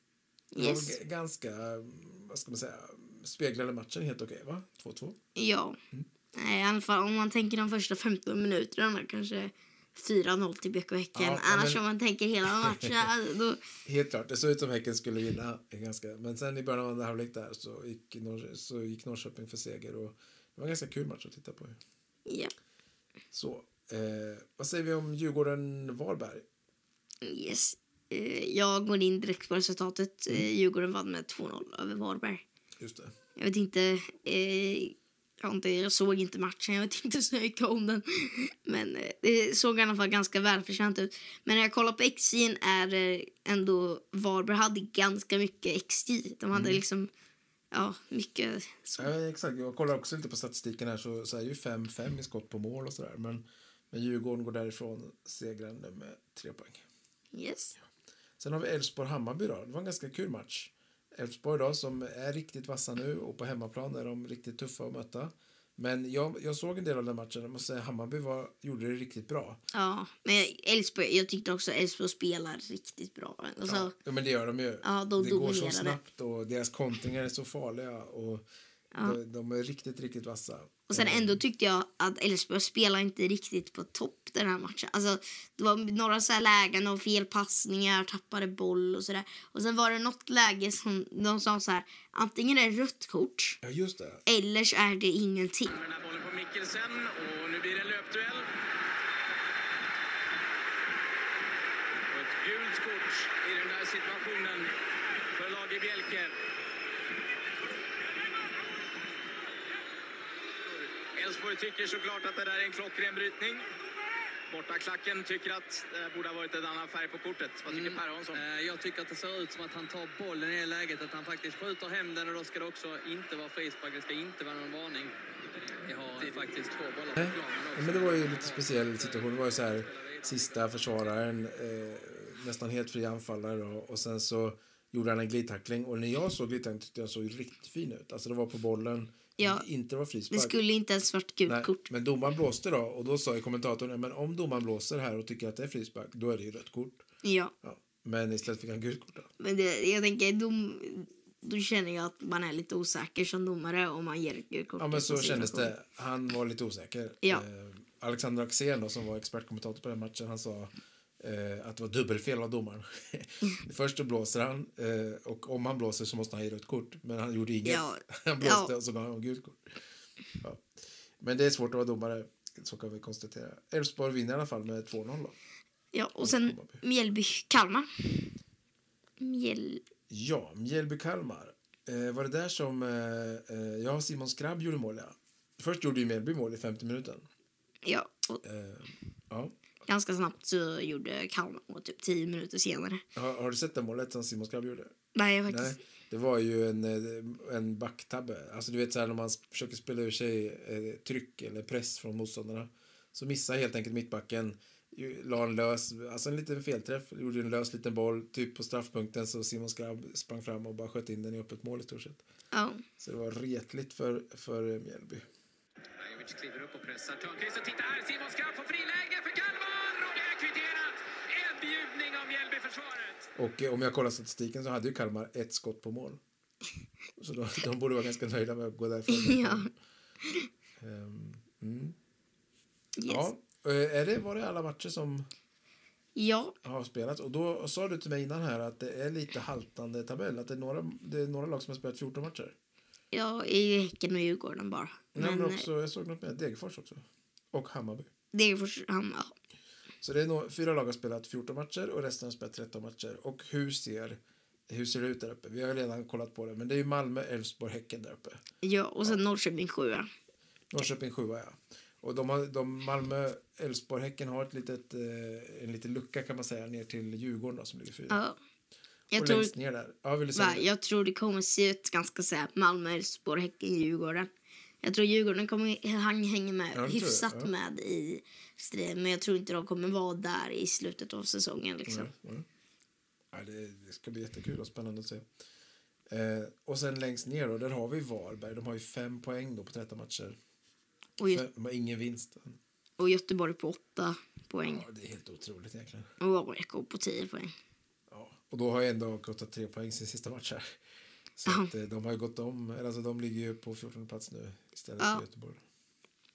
Det var Yes. g- ganska, vad ska man säga, speglade matchen helt okej va? 2-2. Ja. Mm. Nej, I alla fall om man tänker de första 15 minuterna kanske 4-0 till BK Häcken. Ja, ja, Annars men- om man tänker hela matchen då... Helt klart, det såg ut som Häcken skulle vinna. Ganska. Men sen i början av andra halvlek där så gick, Norr, så gick Norrköping för seger och det var en ganska kul match att titta på. ju. Ja. Så, eh, vad säger vi om Djurgården-Varberg? Yes. Eh, Jag går in direkt på resultatet. Mm. Djurgården vann med 2-0 över Varberg. Just det. Jag vet inte... Eh, jag, har inte jag såg inte matchen, jag vet inte så mycket om den. Men eh, det såg i alla fall ganska välförtjänt ut. Men när jag kollar på XJ är eh, ändå... Varberg hade ganska mycket XJ. De hade liksom... Ja, mycket... Så. Ja, exakt. Jag kollar också lite på statistiken här så, så är det ju 5-5 i skott på mål och sådär. Men, men Djurgården går därifrån segrande med tre poäng. Yes. Sen har vi Elfsborg-Hammarby då. Det var en ganska kul match. Elfsborg då som är riktigt vassa nu och på hemmaplan är de riktigt tuffa att möta. Men jag, jag såg en del av den matchen. Jag måste säga Hammarby var, gjorde det riktigt bra. Ja, men Elfsborg, jag tyckte också Elfsborg spelar riktigt bra. Alltså, Ja, ja. men det gör de ju. Ja, de det går så dominerade. snabbt och deras kontringar är så farliga. Och de, de är riktigt, riktigt vassa. Och sen Eh, ändå tyckte jag att Elfsborg spelar inte riktigt på topp den här matchen. Alltså, det var några så här lägen och fel passningar, tappade boll och sådär. Och sen var det något läge som de sa så här, antingen är det rött kort Ja, just det. eller så är det ingenting. Med den här bollen på Mikkelsen och nu blir det en löpduell. Och ett gult kort i den där situationen för Lage Bjelke. Elfsborg tycker såklart att det där är en klockren brytning. Bortaklacken tycker att det borde ha varit en annan färg på kortet. Vad tycker Per Hansson? Eh, Jag tycker att det ser ut som att han tar bollen i det läget, att han faktiskt skjuter hem den och då ska det också inte vara frispark, det ska inte vara någon varning. Vi har eh, faktiskt två bollar på Nej, planen Ja, men det var ju en lite speciell situation. Det var ju så här, sista försvararen, eh, nästan helt fri anfallare då, och sen så gjorde han en glidtackling och när jag såg glidtacklingen tyckte jag den såg riktigt fin ut. Alltså det var på bollen, Ja. inte var Det frispark. skulle inte ens varit gult Nej, kort. men domaren blåste då och då sa ju kommentatorn, "Ja, men om domaren blåser här och tycker att det är frispark, då är det ju rött kort. Ja, Ja. Men istället fick han gult kort då. men det, jag tänker dom, då känner jag att man är lite osäker som domare om man ger ett gult kort. Ja, i men så sån kändes situation. det. Han var lite osäker. Ja. Eh, Alexander Axén, då, som var expertkommentator på den matchen, han sa eh, att det var dubbelfel av domaren. Först då blåser han, eh, och om han blåser så måste han ge rött kort. Men han gjorde inget. Ja. Han blåste Ja. och så gav han gult kort. Ja. Men det är svårt att vara domare, så kan vi konstatera. Elfsborg vinner i alla fall med 2-0. Då. Ja, och sen Mjällby-Kalmar. Mjäll... Ja, Mjällby-Kalmar. Eh, var det där som... Eh, eh, jag och Simon Skrabb gjorde mål, ja. Först gjorde ju Mjällby mål i 50 minuten. Ja, och Eh, ja. ganska snabbt så gjorde Kalmar och typ tio minuter senare. Har, har du sett det målet som Simon Skrabb gjorde? Nej, Nej, faktiskt. det var ju en, eh, en backtabbe. Alltså du vet så här när man sp- försöker spela ur sig eh, tryck eller press från motståndarna. Så missar helt enkelt mittbacken. Ju- La en lös, alltså en liten felträff. Gjorde en lös liten boll, typ på straffpunkten så Simon Skrabb sprang fram och bara sköt in den i öppet mål i stort sett. Ja. Så det var retligt för, för eh, Mjällby. Lajovic kliver upp och pressar Törnqvist och titta här, Simon Skrabb får friläge för Kalmar och det är kvitterat! En bjudning av Mjällbyförsvaret. Och eh, om jag kollar statistiken så hade ju Kalmar ett skott på mål. Så då, de borde vara ganska nöjda med att gå därifrån. Ja. Ehm, mm. Yes. Ja, eh, är det, var det alla matcher som ja. har spelats? Och då sa du till mig innan här att det är lite haltande tabell, att det är några, det är några lag som har spelat 14 matcher. Jag är ju Häcken och Djurgården bara. Nej, men eh, också, jag såg något med Degerfors också. Och Hammarby. Degerfors, han, ja. Så det är nå- fyra lag har spelat 14 matcher och resten har spelat 13 matcher. Och hur ser, hur ser det ut där uppe? Vi har redan kollat på det, men det är ju Malmö, Elfsborg, Häcken där uppe. ja. Och sen Norrköping sjua. Norrköping sjua, ja. Och de har, de Malmö, Elfsborg, Häcken har ett litet, eh, en liten lucka kan man säga ner till Djurgården då, som ligger fyra. Ja. Jag och tror, längst ner där. Ja, vill du säga va, det? jag tror det kommer se ut ganska så här Malmö, Elfsborg, Häcken, Djurgården. Jag tror Djurgården kommer han hänger med tror jag, hyfsat ja. med i striden. Men jag tror inte de kommer vara där i slutet av säsongen liksom. Mm, mm. Ja, det, det ska bli jättekul och spännande att se. Eh, och sen längst ner då, där har vi Varberg. De har ju fem poäng då på 13 matcher. Och, Gö- Fem, de har ingen vinst. och Göteborg på åtta poäng. Ja, det är helt otroligt egentligen. Och AIK på tio poäng. Ja. Och då har jag ändå gått tre poäng sin sista match här. Så Ja. att, eh, de har ju gått om, eller alltså de ligger ju på 14 plats nu istället Ja. för Göteborg.